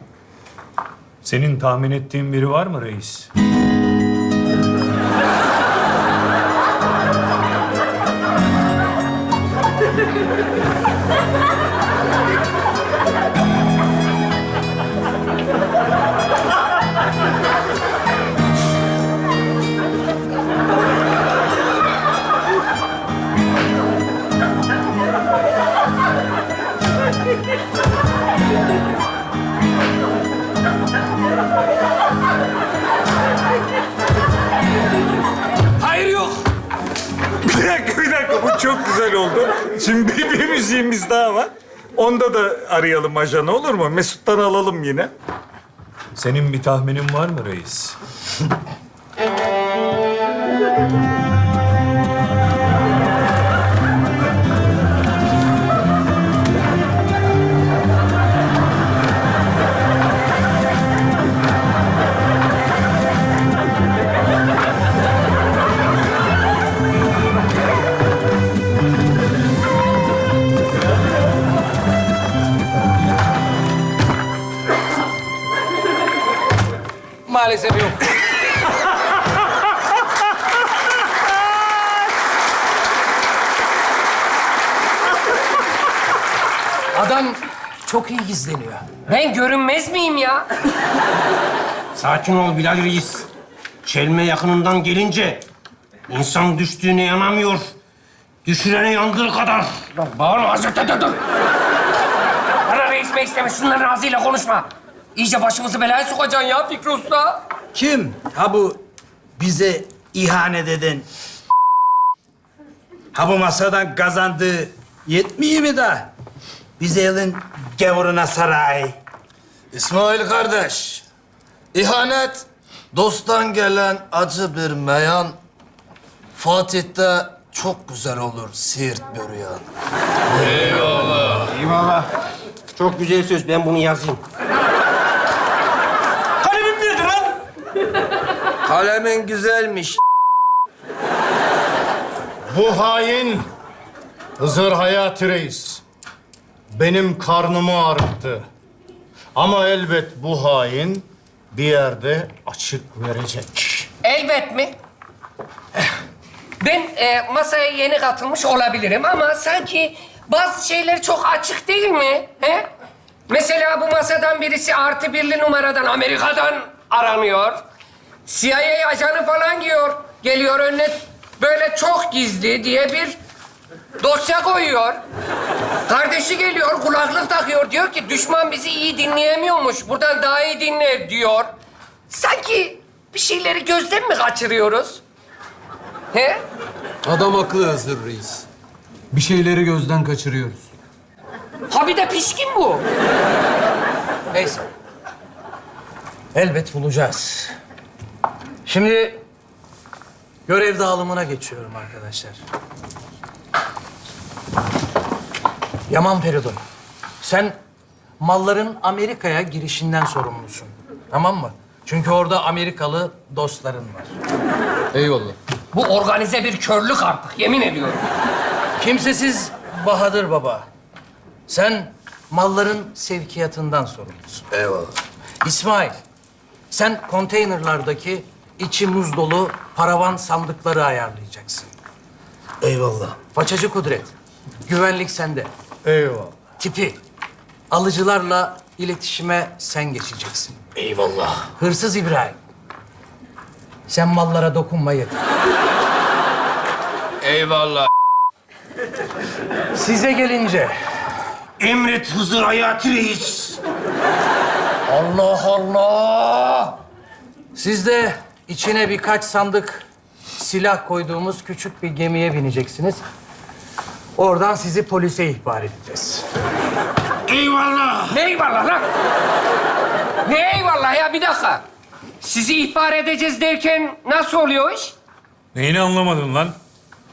Senin tahmin ettiğin biri var mı reis? Arayalım ajanı olur mu? Mesut'tan alalım yine. Senin bir tahminin var mı reis? Sakin ol Bilal Reis. Çelme yakınından gelince insan düştüğüne yanamıyor. Düşürene yandığı kadar. Lan bağırma Hazreti dur dur. Bana reis mi isteme şunların ağzıyla konuşma. İyice başımızı belaya sokacaksın ya Fikri Usta. Kim? Ha bu bize ihanet eden Ha bu masadan kazandığı yetmiyor mi da? Bize elin gavuruna saray. İsmail kardeş, ihanet dosttan gelen acı bir meyan. Fatih'te çok güzel olur Siirt büryan. Eyvallah. Çok güzel söz. Ben bunu yazayım. Kalemim nerede lan? Kalemin güzelmiş. Bu hain Hızır Hayati Reis benim karnımı ağrıttı. Ama elbet bu hain bir yerde açık verecek. Elbet mi? Ben e, masaya yeni katılmış olabilirim ama sanki bazı şeyler çok açık değil mi? He? Mesela bu masadan birisi artı birli numaradan Amerika'dan aranıyor. CIA ajanı falan giyiyor. Geliyor önüne böyle çok gizli diye bir dosya koyuyor. Kardeşi geliyor, kulaklık takıyor. Diyor ki düşman bizi iyi dinleyemiyormuş. Buradan daha iyi dinler diyor. Sanki bir şeyleri gözden mi kaçırıyoruz? He? Adam haklı Hızır Reis. Bir şeyleri gözden kaçırıyoruz. Ha bir de pişkin bu. Neyse. Elbet bulacağız. Şimdi görev dağılımına geçiyorum arkadaşlar. Yaman Feridun, sen malların Amerika'ya girişinden sorumlusun. Tamam mı? Çünkü orada Amerikalı dostların var. Eyvallah. Bu organize bir körlük artık, yemin ediyorum. Kimsesiz Bahadır Baba. Sen malların sevkiyatından sorumlusun. Eyvallah. İsmail, sen konteynerlardaki içi muz dolu paravan sandıkları ayarlayacaksın. Eyvallah. Façacı Kudret, güvenlik sende. Eyvallah. Tipi, alıcılarla iletişime sen geçeceksin. Eyvallah. Hırsız İbrahim, sen mallara dokunma yeter. Eyvallah. Size gelince, Emret Hızır Hayati Reis. Allah Allah! Siz de içine birkaç sandık silah koyduğumuz küçük bir gemiye bineceksiniz. Oradan sizi polise ihbar edeceğiz. Eyvallah. Ne eyvallah lan? Ne eyvallah ya bir dakika. Sizi ihbar edeceğiz derken nasıl oluyor iş? Neyini anlamadın lan?